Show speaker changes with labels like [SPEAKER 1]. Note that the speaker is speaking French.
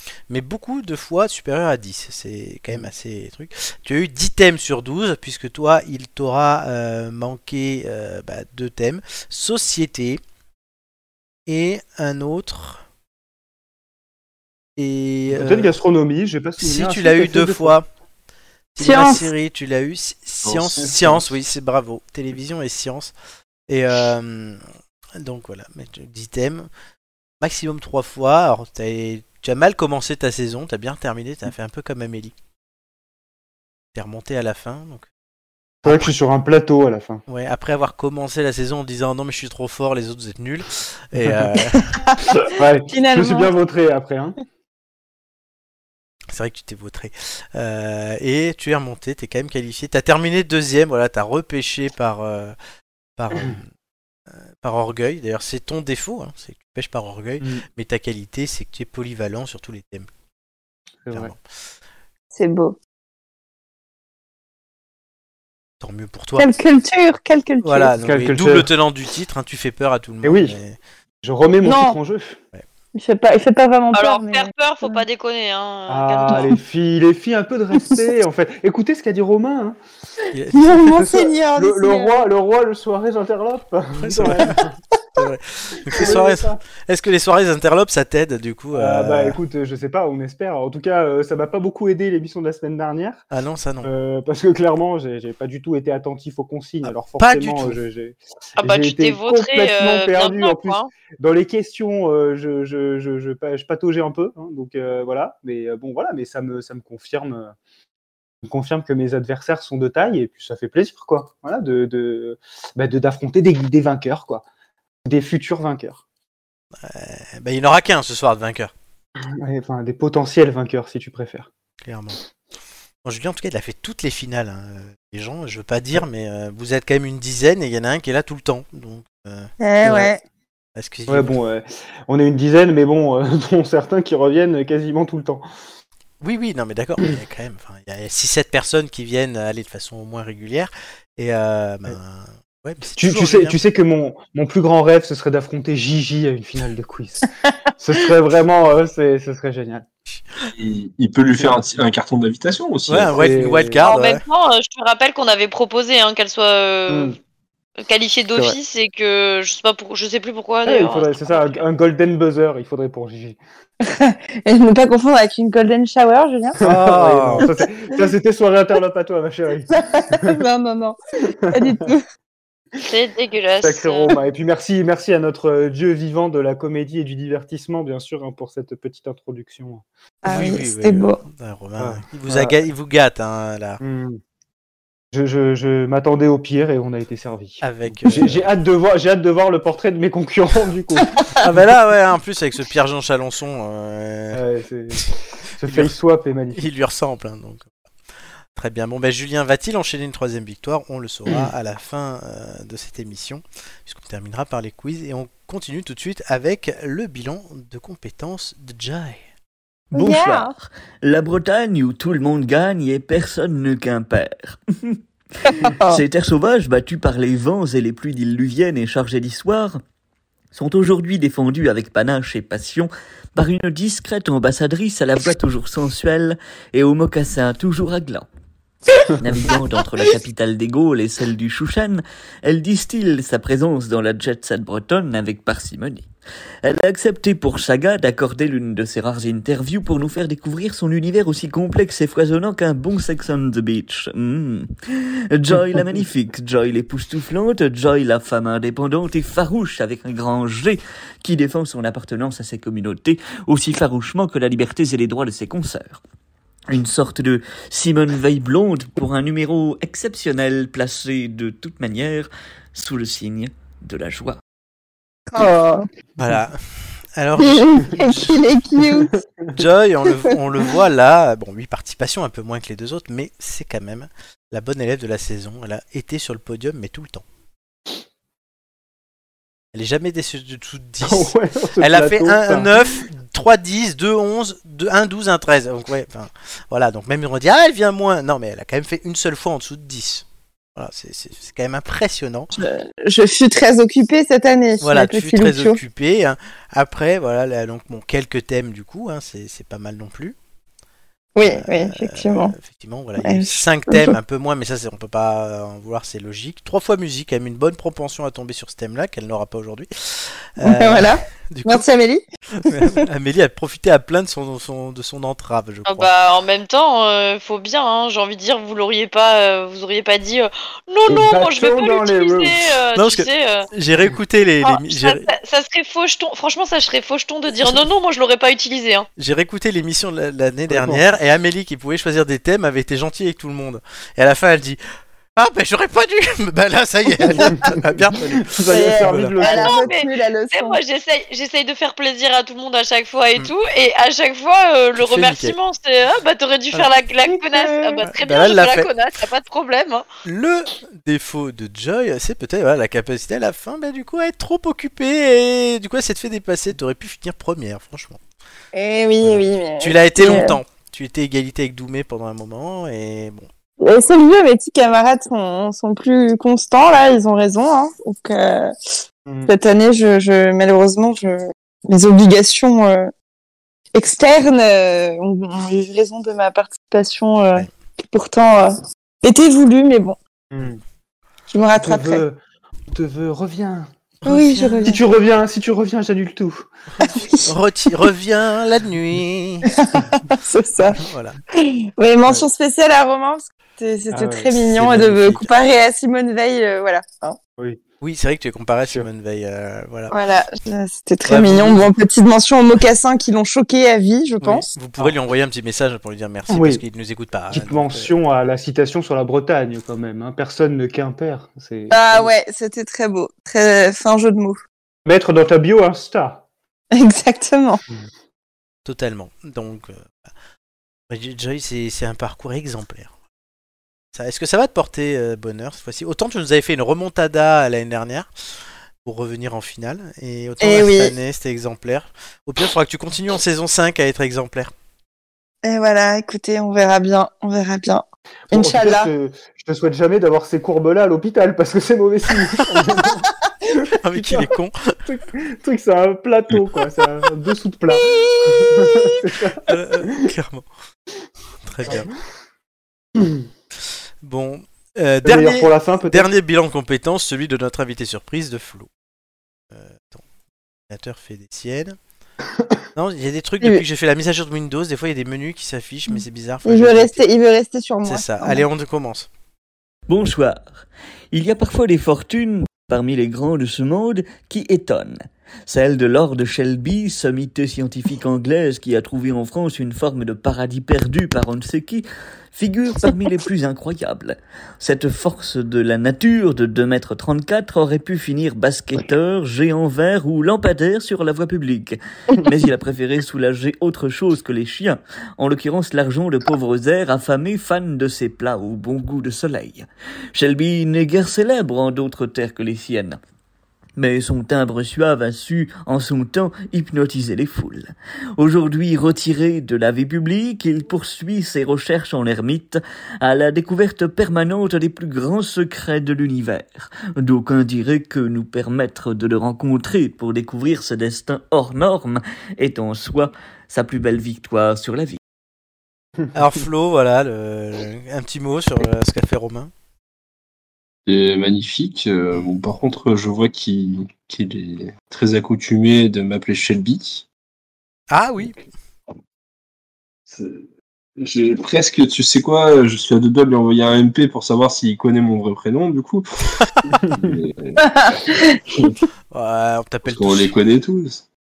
[SPEAKER 1] Mais beaucoup de fois supérieurs à 10. C'est quand même assez truc. Tu as eu 10 thèmes sur 12, puisque toi, il t'aura euh, manqué euh, bah, deux thèmes. Société et un autre. Et,
[SPEAKER 2] Peut-être
[SPEAKER 1] euh,
[SPEAKER 2] gastronomie, j'ai pas
[SPEAKER 1] si
[SPEAKER 2] souvenir.
[SPEAKER 1] tu l'as eu deux fois.
[SPEAKER 3] Science.
[SPEAKER 1] Siri, tu l'as eu. Sci- Science,
[SPEAKER 4] Science.
[SPEAKER 1] science, oui, c'est bravo. Télévision et science. Et euh, donc voilà, mais tu- 10 thèmes. Maximum trois fois. Alors, t'as- tu as mal commencé ta saison, tu as bien terminé, tu as fait un peu comme Amélie. Tu es remonté à la fin. Donc...
[SPEAKER 2] C'est vrai que je suis sur un plateau à la fin.
[SPEAKER 1] Ouais, après avoir commencé la saison en disant non, mais je suis trop fort, les autres vous êtes nuls. Et euh,
[SPEAKER 2] Ouais, je
[SPEAKER 3] Finalement.
[SPEAKER 2] me suis bien vautré après. Hein.
[SPEAKER 1] C'est vrai que tu t'es vautré. Euh, et tu es remonté, t'es quand même qualifié. T'as terminé deuxième, voilà, t'as repêché par, euh, par, euh, euh, par orgueil. D'ailleurs, c'est ton défaut, hein, c'est que tu pêches par orgueil.
[SPEAKER 2] Mm.
[SPEAKER 1] Mais ta qualité, c'est que tu es polyvalent sur tous les thèmes.
[SPEAKER 2] C'est vrai.
[SPEAKER 1] clairement.
[SPEAKER 3] C'est beau.
[SPEAKER 1] Tant mieux pour toi.
[SPEAKER 3] Quelle culture, quelle culture.
[SPEAKER 1] Voilà, donc,
[SPEAKER 2] Quel
[SPEAKER 1] mais
[SPEAKER 2] culture.
[SPEAKER 1] double tenant du titre, hein, tu fais peur à tout le monde.
[SPEAKER 2] Eh oui.
[SPEAKER 1] mais-
[SPEAKER 2] Je remets mon
[SPEAKER 3] Non.
[SPEAKER 2] titre en jeu.
[SPEAKER 3] Il fait pas, il fait pas vraiment
[SPEAKER 5] Alors,
[SPEAKER 3] peur. mais-
[SPEAKER 5] faire peur, faut pas déconner. Hein.
[SPEAKER 2] Ah,
[SPEAKER 5] Calme-toi.
[SPEAKER 2] les filles, les filles, un peu de respect en fait. Écoutez ce qu'a dit Romain. hein.
[SPEAKER 1] Il- Ah,
[SPEAKER 3] Monseigneur,
[SPEAKER 2] Le, le
[SPEAKER 3] Monseigneur.
[SPEAKER 2] roi, le roi, le soirée, j'interlope.
[SPEAKER 1] c'est vrai. Donc, les soirées- Est-ce que les soirées interlopes, ça t'aide du coup
[SPEAKER 2] Ah,
[SPEAKER 1] euh,
[SPEAKER 2] bah écoute, je sais pas, on espère. En tout cas, euh, ça m'a pas beaucoup aidé l'émission de la semaine dernière.
[SPEAKER 1] ah non, ça non.
[SPEAKER 2] euh, parce que clairement, j'ai j'ai pas du tout été attentif aux consignes.
[SPEAKER 1] Ah,
[SPEAKER 2] Alors forcément,
[SPEAKER 1] pas du tout.
[SPEAKER 2] je- j'ai-
[SPEAKER 5] Ah bah,
[SPEAKER 2] j'ai
[SPEAKER 5] tu
[SPEAKER 2] été
[SPEAKER 5] t'es vautré
[SPEAKER 2] complètement
[SPEAKER 5] euh, bien
[SPEAKER 2] perdu,
[SPEAKER 5] dedans,
[SPEAKER 2] en plus.
[SPEAKER 5] quoi. hein.
[SPEAKER 2] dans les questions, euh, je, je, je, je, pa- je pataugeais un peu. hein, donc euh, voilà, mais euh, bon voilà, mais ça me, ça me confirme. euh, ça me confirme que mes adversaires sont de taille et puis ça fait plaisir quoi voilà de de- bah, de- d'affronter des, des vainqueurs quoi des futurs vainqueurs
[SPEAKER 1] Eh ben, il n'y en aura qu'un ce soir de vainqueur.
[SPEAKER 2] Ouais, enfin des potentiels vainqueurs si tu préfères
[SPEAKER 1] clairement. Bon, Julien, en tout cas, il a fait toutes les finales. hein. Euh, Les gens, je veux pas dire, mais euh, vous êtes quand même une dizaine et il y en a un qui est là tout le temps. Donc,
[SPEAKER 3] Eh ouais.
[SPEAKER 1] excusez
[SPEAKER 2] ouais bon euh, on est une dizaine mais bon euh, dont certains qui reviennent quasiment tout le temps
[SPEAKER 1] Oui, oui, non, mais d'accord. mais Il y a quand même, enfin, il y a 6-7 personnes qui viennent aller de façon au moins régulière. Et euh, ben, ouais, mais c'est
[SPEAKER 2] Tu,
[SPEAKER 1] toujours
[SPEAKER 2] tu sais,
[SPEAKER 1] Julien.
[SPEAKER 2] tu sais que mon, mon plus grand rêve, ce serait d'affronter Gigi à une finale de quiz. ce serait vraiment, euh, c'est- ce serait génial.
[SPEAKER 4] Il, euh, il peut lui faire un, un carton d'invitation aussi.
[SPEAKER 1] Ouais, un wild-
[SPEAKER 2] c'est-
[SPEAKER 1] une wild card.
[SPEAKER 5] en
[SPEAKER 1] ouais.
[SPEAKER 5] même temps, euh, je te rappelle qu'on avait proposé hein, qu'elle soit euh, qualifiée
[SPEAKER 2] Mm. vrai.
[SPEAKER 5] d'office et que je sais pas pour... je sais plus pourquoi
[SPEAKER 2] Ouais, Ah il
[SPEAKER 5] d'ailleurs. hein,
[SPEAKER 2] faudrait- c'est ça, un, un golden buzzer, il faudrait pour Gigi.
[SPEAKER 3] Et ne pas confondre avec une golden shower, Julien.
[SPEAKER 1] Ah.
[SPEAKER 2] Ouais, non, ça, c'est- ça, c'était soirée interlope à toi, ma chérie.
[SPEAKER 3] non, non, non. Pas du tout.
[SPEAKER 5] C'est dégueulasse. euh,
[SPEAKER 2] Sacré Romain. Et puis merci, merci à notre euh, dieu vivant de la comédie et du divertissement, bien sûr, hein, pour cette petite introduction.
[SPEAKER 3] Ah oui, c'était beau.
[SPEAKER 1] Ouais, Romain,
[SPEAKER 2] Ouais.
[SPEAKER 1] il, vous a
[SPEAKER 2] Ouais.
[SPEAKER 1] ga- il vous gâte hein, là.
[SPEAKER 2] Hmm. Je, je- je m'attendais au pire et on a été servi.
[SPEAKER 1] Avec, euh,
[SPEAKER 2] J'ai j'ai hâte de voir, j'ai hâte de voir le portrait de mes concurrents du coup.
[SPEAKER 1] Ah bah là, ouais, en plus avec ce Pierre-Jean Chalençon. euh,
[SPEAKER 2] Ouais, c'est- ce face swap est magnifique.
[SPEAKER 1] Il lui ressemble, hein, donc. Très bien. Bon, ben Julien va-t-il enchaîner une troisième victoire On le saura à la fin euh, de cette émission, puisqu'on terminera par les quiz et on continue tout de suite avec le bilan de compétences de Jai.
[SPEAKER 6] Bonsoir. La Bretagne où tout le monde gagne et personne ne qu'un père. Ces terres sauvages battues par les vents et les pluies diluviennes et chargées d'histoire sont aujourd'hui défendus avec panache et passion par une discrète ambassadrice à la voix toujours sensuelle et aux mocassins toujours à gland. Naviguant entre la capitale des Gaules et celle du Chouchen, elle distille sa présence dans la jet set bretonne avec parcimonie. Elle a accepté pour Saga d'accorder l'une de ses rares interviews pour nous faire découvrir son univers aussi complexe et foisonnant qu'un bon Sex on the Beach. Hmm. Joy la magnifique, Joy l'époustouflante, Joy la femme indépendante et farouche avec un grand G qui défend son appartenance à ses communautés aussi farouchement que la liberté et les droits de ses consoeurs. Une sorte de Simone Veil blonde pour un numéro exceptionnel placé de toute manière sous le signe de la joie.
[SPEAKER 3] Oh,
[SPEAKER 1] Voilà. Alors,
[SPEAKER 3] qu'il est cute.
[SPEAKER 1] Joy, on le, on le voit là, bon, oui, participation un peu moins que les deux autres, mais c'est quand même la bonne élève de la saison. Elle a été sur le podium, mais tout le temps. Elle est jamais déçue de tout 10.
[SPEAKER 2] Ouais, sur ce
[SPEAKER 1] Elle a fait
[SPEAKER 2] plateau, ça.
[SPEAKER 1] 1, 9, 3, 10, 2, 11, 2, 1, 12, 1, 13. Donc, ouais, enfin, voilà. Donc, même on dit, ah, elle vient moins. Non, mais elle a quand même fait une seule fois en dessous de 10. Voilà, c'est c'est- c'est quand même impressionnant.
[SPEAKER 3] Je suis très occupée cette année.
[SPEAKER 1] Voilà,
[SPEAKER 3] ma
[SPEAKER 1] tu es
[SPEAKER 3] petite
[SPEAKER 1] très
[SPEAKER 3] Lucio.
[SPEAKER 1] occupé. hein. Après, voilà, là, donc, bon, quelques thèmes du coup, hein, c'est c'est pas mal non plus.
[SPEAKER 3] Oui,
[SPEAKER 1] Euh,
[SPEAKER 3] oui, effectivement.
[SPEAKER 1] Euh, effectivement, voilà, il y a eu
[SPEAKER 3] Ouais.
[SPEAKER 1] cinq thèmes, un peu moins, mais ça, c'est- on peut pas en vouloir, c'est logique. Trois fois musique, elle a une bonne propension à tomber sur ce thème-là, qu'elle n'aura pas aujourd'hui. Euh,
[SPEAKER 3] voilà.
[SPEAKER 1] Du coup,
[SPEAKER 3] Merci Amélie.
[SPEAKER 1] Amélie a profité à plein de son, son- de son entrave, je
[SPEAKER 5] Ah
[SPEAKER 1] crois.
[SPEAKER 5] bah en même temps, euh, faut bien, hein, j'ai envie de dire, vous l'auriez pas, euh, vous auriez pas dit, euh, non
[SPEAKER 2] Et
[SPEAKER 5] non, moi, je vais
[SPEAKER 2] bâtons dans
[SPEAKER 5] pas
[SPEAKER 2] les
[SPEAKER 5] l'utiliser,
[SPEAKER 2] roues. Oh,
[SPEAKER 5] euh,
[SPEAKER 1] Non,
[SPEAKER 5] tu
[SPEAKER 1] parce que-
[SPEAKER 5] sais, euh,
[SPEAKER 1] J'ai réécouté les, les
[SPEAKER 5] ah,
[SPEAKER 1] mi-
[SPEAKER 5] ça,
[SPEAKER 1] j'ai-
[SPEAKER 5] ça- ça serait faucheton, franchement ça serait faucheton de dire non non, moi je l'aurais pas utilisé. Hein.
[SPEAKER 1] j'ai réécouté l'émission de la- l'année
[SPEAKER 2] Complètement.
[SPEAKER 1] dernière et Amélie qui pouvait choisir des thèmes avait été gentille avec tout le monde. Et à la fin elle dit ah ben j'aurais pas dû. ben là ça y est, elle a bien tenu.
[SPEAKER 2] Vous allez
[SPEAKER 3] Ouais,
[SPEAKER 2] faire
[SPEAKER 3] euh,
[SPEAKER 2] vivre le
[SPEAKER 3] Elle a
[SPEAKER 2] show.
[SPEAKER 5] non,
[SPEAKER 3] retenu la
[SPEAKER 5] Tu sais,
[SPEAKER 3] leçon.
[SPEAKER 5] moi j'essaye, j'essaye de faire plaisir à tout le monde à chaque fois et
[SPEAKER 1] Mm.
[SPEAKER 5] tout, et à chaque fois
[SPEAKER 1] Tu
[SPEAKER 5] euh, le
[SPEAKER 1] te fais
[SPEAKER 5] remerciement c'est ah bah t'aurais dû faire la, la connasse, ah bah très
[SPEAKER 1] Bah,
[SPEAKER 5] bien,
[SPEAKER 1] elle
[SPEAKER 5] j'ai
[SPEAKER 1] l'a
[SPEAKER 5] fait la
[SPEAKER 1] fait.
[SPEAKER 5] connasse, y a pas de problème. hein.
[SPEAKER 1] Le défaut de Joy, c'est peut-être voilà, la capacité à la fin, ben, du coup à être trop occupée et du coup elle s'est fait dépasser. T'aurais pu finir première, franchement.
[SPEAKER 3] Eh oui, oui. mais-
[SPEAKER 1] Tu l'as été
[SPEAKER 3] Et, euh,
[SPEAKER 1] longtemps. Tu étais égalité avec Doumé pendant un moment et bon.
[SPEAKER 3] Les seuls vieux, mes petits camarades sont, sont plus constants, là, ils ont raison. Hein. Donc, euh,
[SPEAKER 2] Mm.
[SPEAKER 3] cette année, je, je, malheureusement, je, les obligations euh, externes euh, ont, ont eu raison de ma participation, euh,
[SPEAKER 1] Ouais.
[SPEAKER 3] qui pourtant euh, était voulue, mais bon,
[SPEAKER 1] Hmm.
[SPEAKER 2] Mm.
[SPEAKER 3] je me
[SPEAKER 2] Te
[SPEAKER 3] rattraperai.
[SPEAKER 2] veux, te veux, reviens.
[SPEAKER 3] Oui, je
[SPEAKER 2] Si
[SPEAKER 3] reviens.
[SPEAKER 2] tu reviens, si tu reviens, j'annule tout.
[SPEAKER 1] Reti- reviens la nuit.
[SPEAKER 3] C'est ça.
[SPEAKER 1] voilà.
[SPEAKER 3] Oui, mention spéciale à Romain, parce que c'était c'était
[SPEAKER 2] Ah ouais,
[SPEAKER 3] très
[SPEAKER 1] c'est
[SPEAKER 3] mignon et de me
[SPEAKER 1] magnifique. Ah.
[SPEAKER 3] comparer à Simone Veil, euh, voilà. hein.
[SPEAKER 1] Oui, c'est vrai que tu es comparé à
[SPEAKER 2] Sûr.
[SPEAKER 1] Simone Veil. euh, voilà.
[SPEAKER 3] Voilà, euh, c'était très
[SPEAKER 1] Ouais,
[SPEAKER 3] mignon.
[SPEAKER 1] vous-
[SPEAKER 3] Bon, petite mention aux mocassins qui l'ont choqué à vie, je
[SPEAKER 1] Oui,
[SPEAKER 3] pense.
[SPEAKER 1] Vous pourrez lui envoyer un petit message pour lui dire merci
[SPEAKER 2] Oui.
[SPEAKER 1] parce qu'il ne nous écoute pas. hein,
[SPEAKER 2] Petite
[SPEAKER 1] donc,
[SPEAKER 2] mention à la citation sur la Bretagne, quand même. hein. Personne ne qu'impère. C'est-
[SPEAKER 3] Ah ouais, c'était très beau, très euh, fin jeu de mots.
[SPEAKER 2] Mettre dans ta bio hein, Insta.
[SPEAKER 3] Exactement.
[SPEAKER 1] euh, totalement. Donc, euh, voilà. Joy- Joy, c'est c'est un parcours exemplaire. Ça- Est-ce que ça va te porter euh, bonheur cette fois-ci Autant tu nous avais fait une remontada l'année dernière pour revenir en finale, et autant
[SPEAKER 3] Eh
[SPEAKER 1] là,
[SPEAKER 3] oui.
[SPEAKER 1] cette année c'était exemplaire. Au pire, il faudra que tu continues en saison 5 à être exemplaire.
[SPEAKER 3] Et voilà, écoutez, on verra bien, on verra bien.
[SPEAKER 2] Bon, en tout cas,
[SPEAKER 3] Inch'Allah.
[SPEAKER 2] Je, te- je te souhaite jamais d'avoir ces courbes-là à l'hôpital parce que c'est mauvais signe.
[SPEAKER 1] Ah, mais qu'il est con
[SPEAKER 2] Le truc, c'est un plateau, quoi. C'est un dessous de plat. C'est ça.
[SPEAKER 1] Euh, euh, Clairement. Très bien. Bon. euh,
[SPEAKER 2] Le meilleur
[SPEAKER 1] dernier,
[SPEAKER 2] pour la fin, peut-être.
[SPEAKER 1] Dernier bilan compétence, celui de notre invité surprise de Flo. Euh, attends, l'ordinateur fait des siennes. Non, il y a des trucs depuis que j'ai fait la mise à jour de Windows, des fois il y a des menus qui s'affichent, mais c'est bizarre. faut
[SPEAKER 3] Il
[SPEAKER 1] que
[SPEAKER 3] veut
[SPEAKER 1] je-
[SPEAKER 3] rester, il veut Mm. rester sur moi.
[SPEAKER 1] C'est ça. Allez, on commence.
[SPEAKER 6] Bonsoir. Il y a parfois des fortunes parmi les grands de ce monde qui étonnent. Celle de Lord Shelby, sommité scientifique anglaise qui a trouvé en France une forme de paradis perdu par on ne sait qui, figure parmi les plus incroyables. Cette force de la nature de 2m34 aurait pu finir basketteur, géant vert ou lampadaire sur la voie publique. Mais il a préféré soulager autre chose que les chiens en l'occurrence l'argent de pauvres airs affamés fans de ses plats au bon goût de soleil. Shelby n'est guère célèbre en d'autres terres que les siennes. mais son timbre suave a su, en son temps, hypnotiser les foules. Aujourd'hui retiré de la vie publique, il poursuit ses recherches en ermite à la découverte permanente des plus grands secrets de l'univers. D'aucuns diraient que nous permettre de le rencontrer pour découvrir ce destin hors norme est en soi sa plus belle victoire sur la vie.
[SPEAKER 1] Alors Flo, voilà, le- un petit mot sur euh, ce qu'a fait Romain.
[SPEAKER 4] C'est magnifique. Euh, bon, par contre, je vois qu'il qu'il est très accoutumé de m'appeler Shelby.
[SPEAKER 1] Ah oui,
[SPEAKER 4] C'est- J'ai presque, tu sais quoi, je suis à deux doigts de lui envoyer un MP pour savoir s'il connaît mon vrai prénom, du coup. Mais-
[SPEAKER 1] Ouais, on
[SPEAKER 4] Parce
[SPEAKER 1] t'appelle
[SPEAKER 4] qu'on
[SPEAKER 1] tous.
[SPEAKER 4] les connaît tous.